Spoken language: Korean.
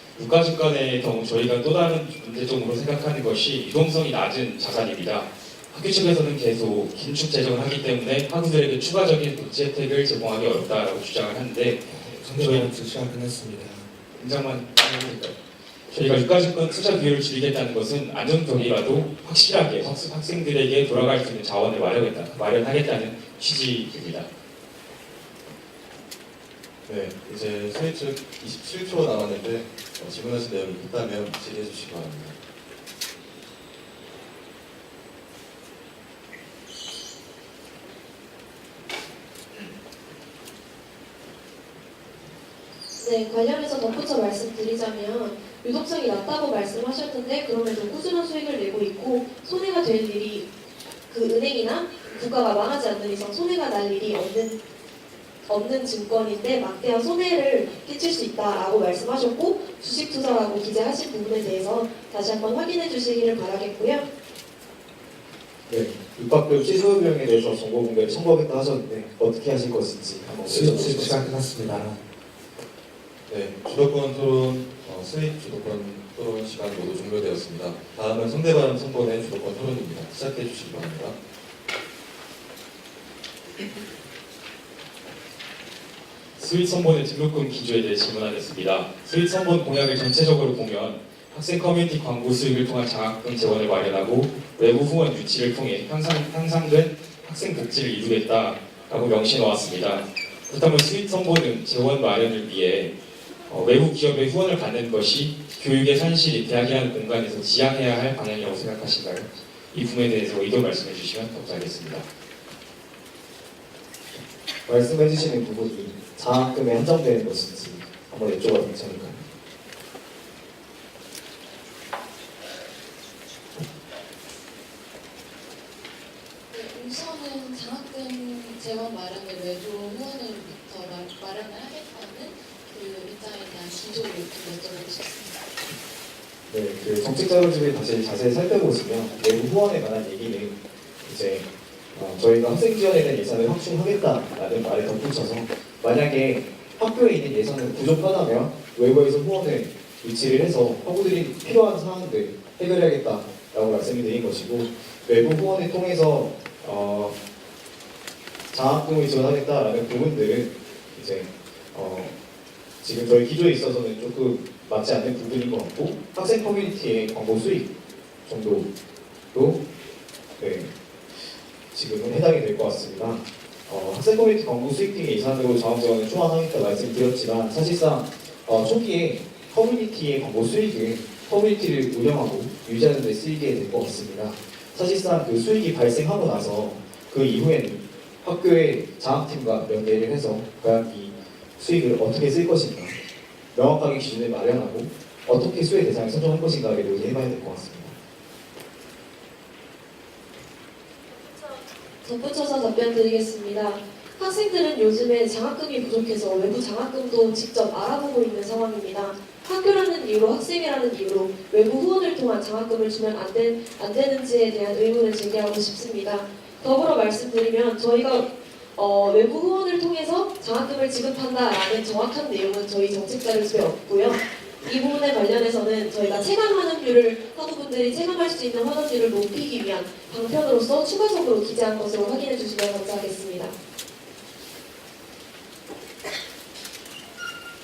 유가증권의 경우 저희가 또 다른 문제점으로 생각하는 것이 유동성이 낮은 자산입니다. 학교 측에서는 계속 긴축 재정을 하기 때문에 학우들에게 추가적인 복지 혜택을 제공하기 어렵다라고 주장을 하는데 측 시간 끝났습니다. 해볼까요? 저희가 유가증권 투자 비율을 줄이겠다는 것은 안정적이라도 확실하게 학- 학생들에게 돌아갈 수 있는 자원을 마련하겠다, 마련하겠다는 취지입니다. 네, 이제 스위측 27초 남았는데 어, 질문하신 내용이 있다면 질의해 주시기 바랍니다. 네, 관련해서 덧붙여 말씀드리자면 유동성이 낮다고 말씀하셨는데 그럼에도 꾸준한 수익을 내고 있고 손해가 될 일이 그 은행이나 국가가 망하지 않는 이상 손해가 날 일이 없는 없는 증권인데 막대한 손해를 끼칠 수 있다라고 말씀하셨고 주식 투자라고 기재하신 부분에 대해서 다시 한번 확인해 주시기를 바라겠고요. 네, 입학금 취소 비용에 대해서 정보 공개를 청구하겠다 하셨는데 어떻게 하실 것인지 한번 여쭤보겠습니다. 시간 끝났습니다. 네, 주도권 토론, 어, 수익 주도권 토론 시간 모두 종료되었습니다. 다음은 상대방 선본의 주도권 토론입니다. 시작해 주시기 바랍니다. 스윗 선본의 등록금 기조에 대해 질문하겠습니다. 스윗 선본 공약을 전체적으로 보면 학생 커뮤니티 광고 수익을 통한 장학금 재원을 마련하고 외부 후원 유치를 통해 향상, 향상된 학생 복지를 이루겠다라고 명시해 놓았습니다. 그렇다면 스윗 선본은 재원 마련을 위해 어, 외부 기업의 후원을 받는 것이 교육의 산실이 대학이라는 공간에서 지향해야 할 방향이라고 생각하신가요? 이 부분에 대해서 의도 말씀해 주시면 감사하겠습니다. 말씀해 주시는 부분이 장학금에 한정되는 것인지 한번 여쭤봐도 괜찮을까요? 네, 우선은 장학금 재원 마련을 외부 후원으로부터 마- 마련을 하겠다는 그 입장에 대한 기조를 좀 여쭤보고 싶습니다. 네, 그 정책 자료집을 다시 자세히 살펴보시면 내부 후원에 관한 얘기는 이제 어, 저희가 학생 지원에 대한 예산을 확충하겠다라는 말에 덧붙여서 만약에 학교에 있는 예산을 부족하다면 외부에서 후원을 유치를 해서 학우들이 필요한 사항들 해결해야겠다라고 말씀을 드린 것이고 외부 후원을 통해서 어, 장학금을 지원하겠다라는 부분들은 이제 어, 지금 저희 기조에 있어서는 조금 맞지 않는 부분인 것 같고 학생 커뮤니티의 광고 수익 정도로 네, 지금은 해당이 될 것 같습니다. 어, 학생 커뮤니티 광고 수익 등의 예산으로 장학 지원을 초안하겠다 말씀드렸지만 사실상 어, 초기에 커뮤니티의 광고 수익은 커뮤니티를 운영하고 유지하는 데 쓰이게 될 것 같습니다. 사실상 그 수익이 발생하고 나서 그 이후에는 학교의 장학팀과 연계를 해서 과연 이 수익을 어떻게 쓸 것인가 명확하게 기준을 마련하고 어떻게 수혜 대상을 선정할 것인가를 논의해봐야 될 것 같습니다. 덧붙여서 답변 드리겠습니다. 학생들은 요즘에 장학금이 부족해서 외부 장학금도 직접 알아보고 있는 상황입니다. 학교라는 이유로 학생이라는 이유로 외부 후원을 통한 장학금을 주면 안, 된, 안 되는지에 대한 의문을 제기하고 싶습니다. 더불어 말씀드리면 저희가 어, 외부 후원을 통해서 장학금을 지급한다라는 정확한 내용은 저희 정책 자료집에 없고요. 이 부분에 관련해서는 저희가 체감 환원율을 학우분들이 체감할 수 있는 환원율을 높이기 위한 방편으로서 추가적으로 기재한 것으로 확인해 주시면 감사하겠습니다.